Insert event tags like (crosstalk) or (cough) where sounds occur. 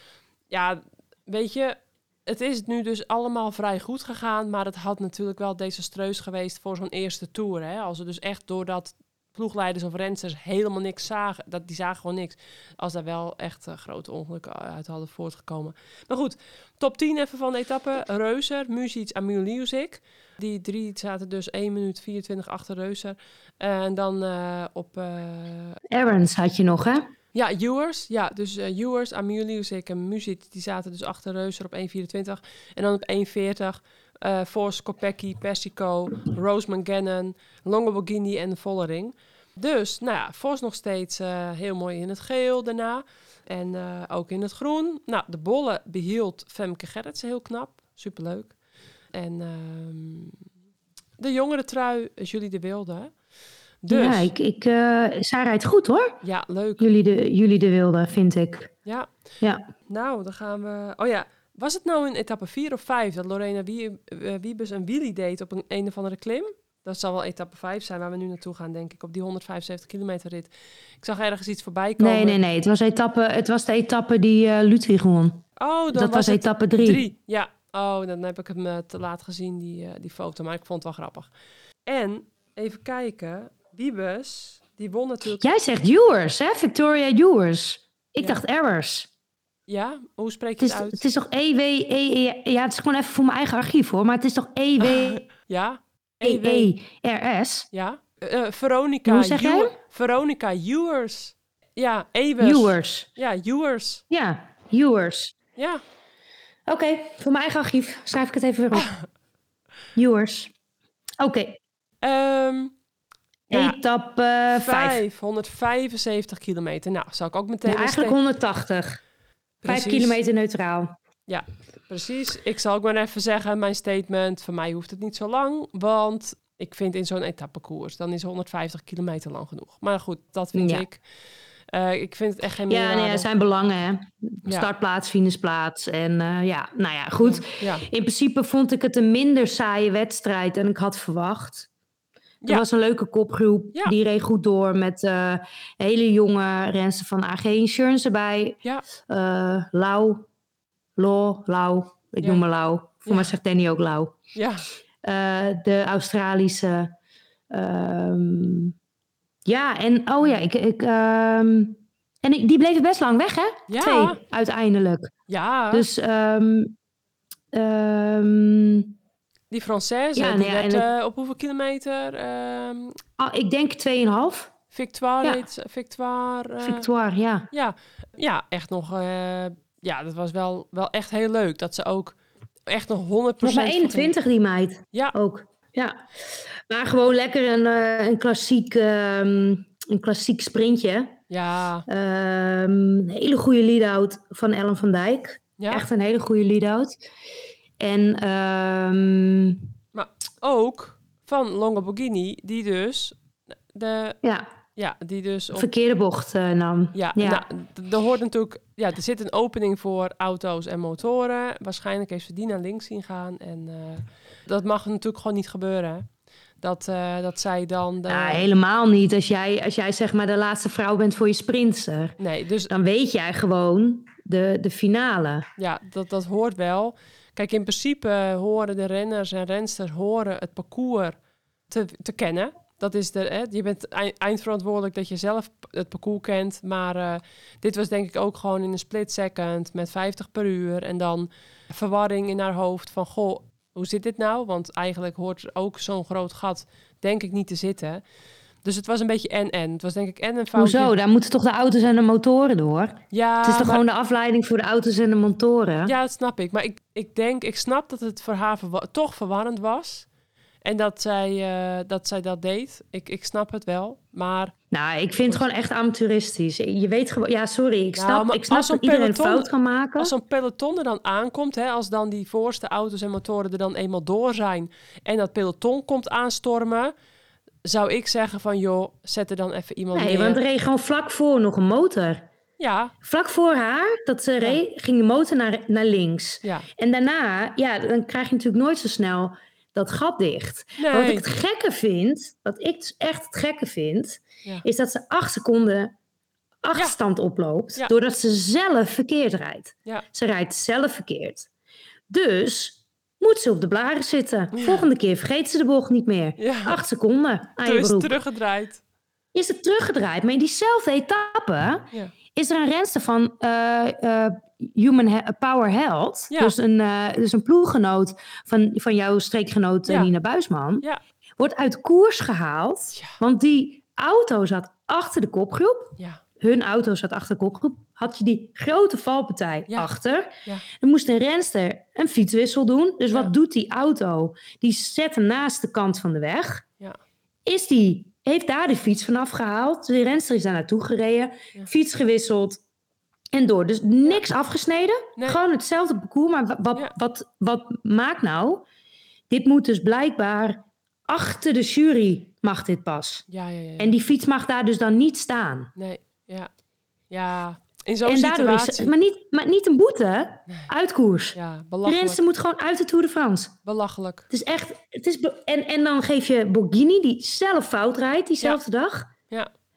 ja, weet je, het is nu dus allemaal vrij goed gegaan. Maar het had natuurlijk wel desastreus geweest voor zo'n eerste tour. Hè? Als we dus echt doordat ploegleiders of rensters helemaal niks zagen. Dat, die zagen gewoon niks. Als daar wel echt eh, grote ongelukken uit hadden voortgekomen. Maar goed, top 10 even van de etappe. Reuser, Muzic, Amul Music. Die drie zaten dus 1 minuut 24 achter Reuser. En dan eh, op... eh, Errands had je nog, hè? ja, Ewers. Ja, dus eh Ewers, Amir Music en Muzic, die zaten dus achter Reuser op 1,24. En dan op 1,40 eh Force, Kopecky, Persico, Rose McGannon, Longoborghini en Vollering. Dus, nou ja, Force nog steeds eh, heel mooi in het geel daarna. En eh, ook in het groen. Nou, de bollen behield Femke Gerritsen heel knap. Superleuk. En ehm, de jongere trui, Julie de Wilde. Dus, Ja, ja, ik, ik, eh, zij rijdt goed hoor. leuk. Jullie de, jullie de wilde, vind ik. Ja. Ja. Nou, dan gaan we. Oh ja, was het nou in etappe 4 of 5 dat Lorena Wie- eh, Wiebes een wheelie deed op een, een of andere klim? Dat zal wel etappe 5 zijn waar we nu naartoe gaan, denk ik, op die 175 kilometer rit. Ik zag ergens iets voorbij komen. Nee, nee, nee. Het was, etappe, het was de etappe die eh Ludwig won. Oh, dan Dat was, het etappe drie. Ja. Oh, dan heb ik hem eh, te laat gezien, die, eh, die foto. Maar ik vond het wel grappig. En even kijken. Wiebes, die won natuurlijk. Jij zegt Ewers, hè? Victoria Ewers. Ik Ja. dacht Errors. Ja, hoe spreek Het je is, het, uit? het is toch E EW... EE ja, het is gewoon even voor mijn eigen archief hoor. Maar het is toch E (laughs) EW... Ja. E E EW. EERS? Ja. Eh, eh, Veronica. Hoe zeg jij Ewer- Veronica Ewers. Ja, Ewers. Ewers. Ja, Ewers. Ja, Ewers. Ja, Oké, voor mijn eigen archief schrijf ik het even weer op. (laughs) Viewers. Oké, ehm, ja, etappe eh, vijf. 5, 175 kilometer. Nou, zou ik ook meteen... Ja, een eigenlijk steek- 180. Vijf Precies, kilometer neutraal. Precies. Ik zal ook maar even zeggen, mijn statement, voor mij hoeft het niet zo lang, want ik vind in zo'n etappekoers, dan is 150 kilometer lang genoeg. Maar goed, dat vind Ja. ik. Eh, ik vind het echt geen Ja, nee, meerwaarde. er zijn belangen. Hè? Ja. Startplaats, finishplaats. En eh, ja, nou ja, goed. Ja. In principe vond ik het een minder saaie wedstrijd dan ik had verwacht. Er Ja. was een leuke kopgroep. Ja. Die reed goed door met eh, hele jonge renster van AG Insurance erbij. Ja. Eh, Lau, Lo, Lau. Ik Ja. noem me Lau. Voor Ja. mij zegt Danny ook Lau. Ja, Eh, de Australische. ehm, ja, en oh ja, ik. ik ehm, en ik, die bleven best lang weg, hè? ja, Twee, uiteindelijk. ja. Dus. ehm, ehm, die Française, Ja, die nou ja, werd en eh, op hoeveel kilometer? ehm ah, ik denk 2,5. Victoire, Ja. heet ze- Victoire. eh, Victoire, ja. Ja, ja, echt nog. eh, ja, dat was wel, wel echt heel leuk. Dat ze ook echt nog 100 Nog maar 21, die meid. Ja. Ook. Ja. Maar gewoon lekker een, eh, een, klassiek, ehm, een klassiek sprintje. Ja, Ehm, een hele goede lead-out van Ellen van Dijk. ja. Echt een hele goede lead-out. En ehm, ook van Longa Borghini, die dus de ja, ja, die dus op, verkeerde bocht eh, nam. ja, ja. nou, d- er hoort natuurlijk ja, er zit een opening voor auto's en motoren. Waarschijnlijk heeft ze die naar links zien gaan en eh, dat mag natuurlijk gewoon niet gebeuren. hè. Dat, eh, dat zij dan de, Ja, helemaal niet. Als jij, als jij zeg maar de laatste vrouw bent voor je sprinter, nee, dus dan weet jij gewoon de, de finale. Ja, dat, dat hoort wel. Kijk, in principe eh, horen de renners en rensters horen het parcours te, te kennen. Dat is de, hè, je bent ei- eindverantwoordelijk dat je zelf p- het parcours kent. Maar eh, dit was denk ik ook gewoon in een split second met 50 per uur. En dan verwarring in haar hoofd van, goh, hoe zit dit nou? Want eigenlijk hoort er ook zo'n groot gat denk ik niet te zitten. Dus het was een beetje en-en. Het was denk ik en een foutje. Hoezo? Daar moeten toch de auto's en de motoren door? Ja, het is toch Ah, maar- gewoon de afleiding voor de auto's en de motoren? Ja, dat snap ik. Maar ik, ik denk, ik snap dat het voor haar verwa- toch verwarrend was. En dat zij, eh, dat, zij dat deed. Ik, ik snap het wel. Maar Nou, ik vind het gewoon echt amateuristisch. Je weet gewoon... Ja, sorry. Ik Nou, snap, maar ik snap als zo'n dat iedereen een peloton- fout kan maken. als zo'n peloton er dan aankomt, hè, als dan die voorste auto's en motoren er dan eenmaal door zijn. en dat peloton komt aanstormen. zou ik zeggen: van joh, zet er dan even iemand Nee, neer. want er reed gewoon vlak voor nog een motor. Ja, Vlak voor haar, dat ze reed, ging de motor naar, naar links. ja. En daarna, ja, dan krijg je natuurlijk nooit zo snel dat gat dicht. Wat Nee. ik het gekke vind, wat ik dus echt het gekke vind, Ja. is dat ze acht seconden achterstand oploopt. Ja. Doordat ze zelf verkeerd rijdt. Ja. Ze rijdt zelf verkeerd. Dus moet ze op de blaren zitten. Ja. Volgende keer vergeet ze de bocht niet meer. (laughs) ja. Acht seconden aan je Dus broek teruggedraaid. is het teruggedraaid. Maar in diezelfde etappe Ja. is er een renster van eh, eh, Human He- Power Health. Ja. Dus, een, eh, dus een ploeggenoot van, van jouw streekgenoot eh, Ja. Nina Buisman. Ja. Wordt uit koers gehaald. Ja. Want die auto zat achter de kopgroep. Ja. Hun auto zat achter de kopgroep. Had je die grote valpartij Ja. achter. Ja. Dan moest een renster een fietswissel doen. Dus Ja. wat doet die auto? Die zet hem naast de kant van de weg Ja. is die, heeft daar de fiets vanaf gehaald. De renster is daar naartoe gereden, Ja. fiets gewisseld en door. Dus niks afgesneden, Nee. gewoon hetzelfde parcours. Maar wa- wat, Ja. wat, wat maakt nou? Dit moet dus blijkbaar achter de jury mag dit pas. Ja, ja, ja. ja. En die fiets mag daar dus dan niet staan. Nee, ja. Ja. In zo'n en daardoor is situatie. maar niet, maar niet een boete, Nee. uitkoers. Ja, de belachelijk. renster moet gewoon uit de Tour de France. Belachelijk. Het is echt, het is be- en, en dan geef je Borghini, die zelf fout rijdt diezelfde dag. Ja.